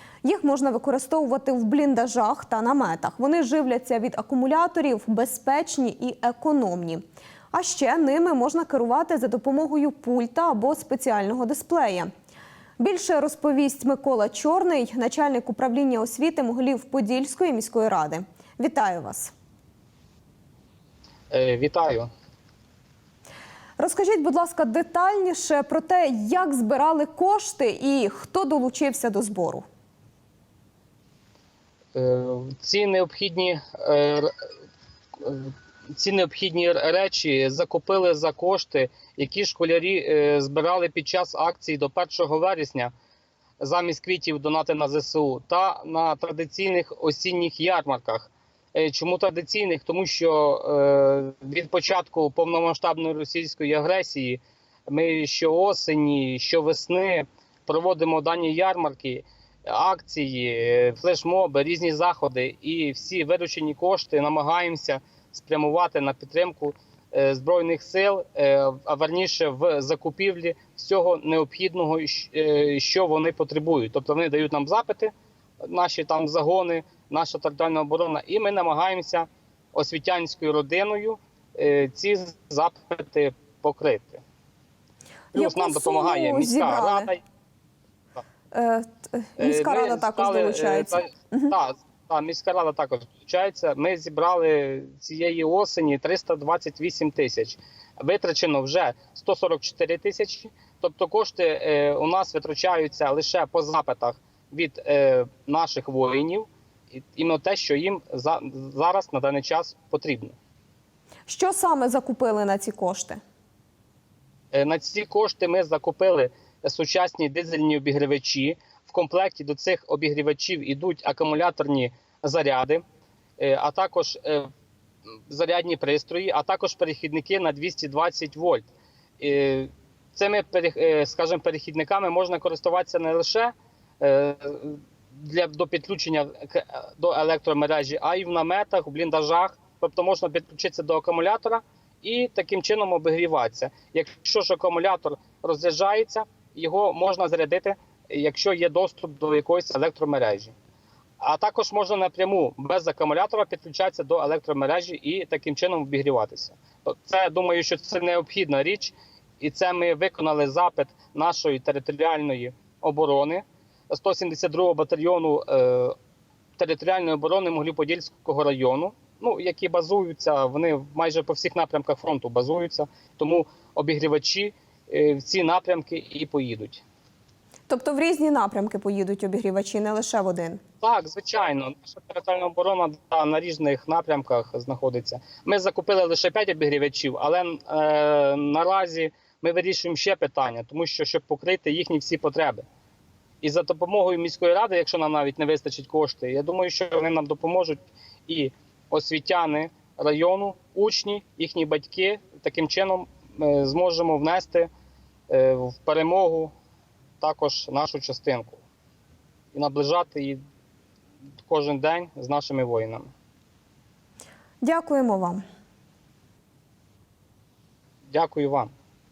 Їх можна використовувати в бліндажах та наметах. Вони живляться від акумуляторів, безпечні і економні. А ще ними можна керувати за допомогою пульта або спеціального дисплея. Більше розповість Микола Чорний, начальник управління освіти Могилів Подільської міської ради. Вітаю вас. Е, Вітаю. Розкажіть, будь ласка, детальніше про те, як збирали кошти і хто долучився до збору. Е, Ці необхідні, е, е, ці необхідні речі закупили за кошти, які школярі е, збирали під час акції до 1 вересня замість квітів донати на ЗСУ та на традиційних осінніх ярмарках. Е, Чому традиційних? Тому що е, від початку повномасштабної російської агресії ми щоосені, щовесни проводимо дані ярмарки, акції, флешмоби, різні заходи, і всі виручені кошти намагаємося спрямувати на підтримку е, збройних сил, е, а верніше в закупівлі всього необхідного, е, що вони потребують. Тобто вони дають нам запити, наші там загони, наша територіальна оборона, і ми намагаємося освітянською родиною ці запити покрити. Плюс Яку нам допомагає міська зібрали? рада. Міська рада ми також стали, долучається. та- та, та, міська рада також долучається. Ми зібрали цієї осені 328 тисяч. Витрачено вже 144 тисячі. Тобто кошти е, у нас витрачаються лише по запитах від е, наших воїнів, і іменно те, що їм за, зараз на даний час потрібно. Що саме закупили на ці кошти? Е, На ці кошти ми закупили сучасні дизельні обігрівачі. В комплекті до цих обігрівачів йдуть акумуляторні заряди, е, а також е, зарядні пристрої, а також перехідники на 220 вольт. Е, Цими скажімо, перехідниками можна користуватися не лише для до підключення до електромережі, а й в наметах, в бліндажах. Тобто можна підключитися до акумулятора і таким чином обігріватися. Якщо ж акумулятор розряджається, його можна зарядити, якщо є доступ до якоїсь електромережі. А також можна напряму без акумулятора підключатися до електромережі і таким чином обігріватися. Це думаю, що це необхідна річ, і це ми виконали запит нашої територіальної оборони 172-го батальйону е, територіальної оборони Могилів-Подільського району. Ну, які базуються, вони майже по всіх напрямках фронту базуються, тому обігрівачі е, в ці напрямки і поїдуть. Тобто в різні напрямки поїдуть обігрівачі, не лише в один. Так, звичайно, наша територіальна оборона да, на різних напрямках знаходиться. Ми закупили лише 5 обігрівачів, але е, наразі ми вирішуємо ще питання, тому що щоб покрити їхні всі потреби. І за допомогою міської ради, якщо нам навіть не вистачить кошти, я думаю, що вони нам допоможуть і освітяни району, учні, їхні батьки. Таким чином е, зможемо внести е, в перемогу також нашу частинку і наближати її кожен день з нашими воїнами. Дякуємо вам. Дякую вам.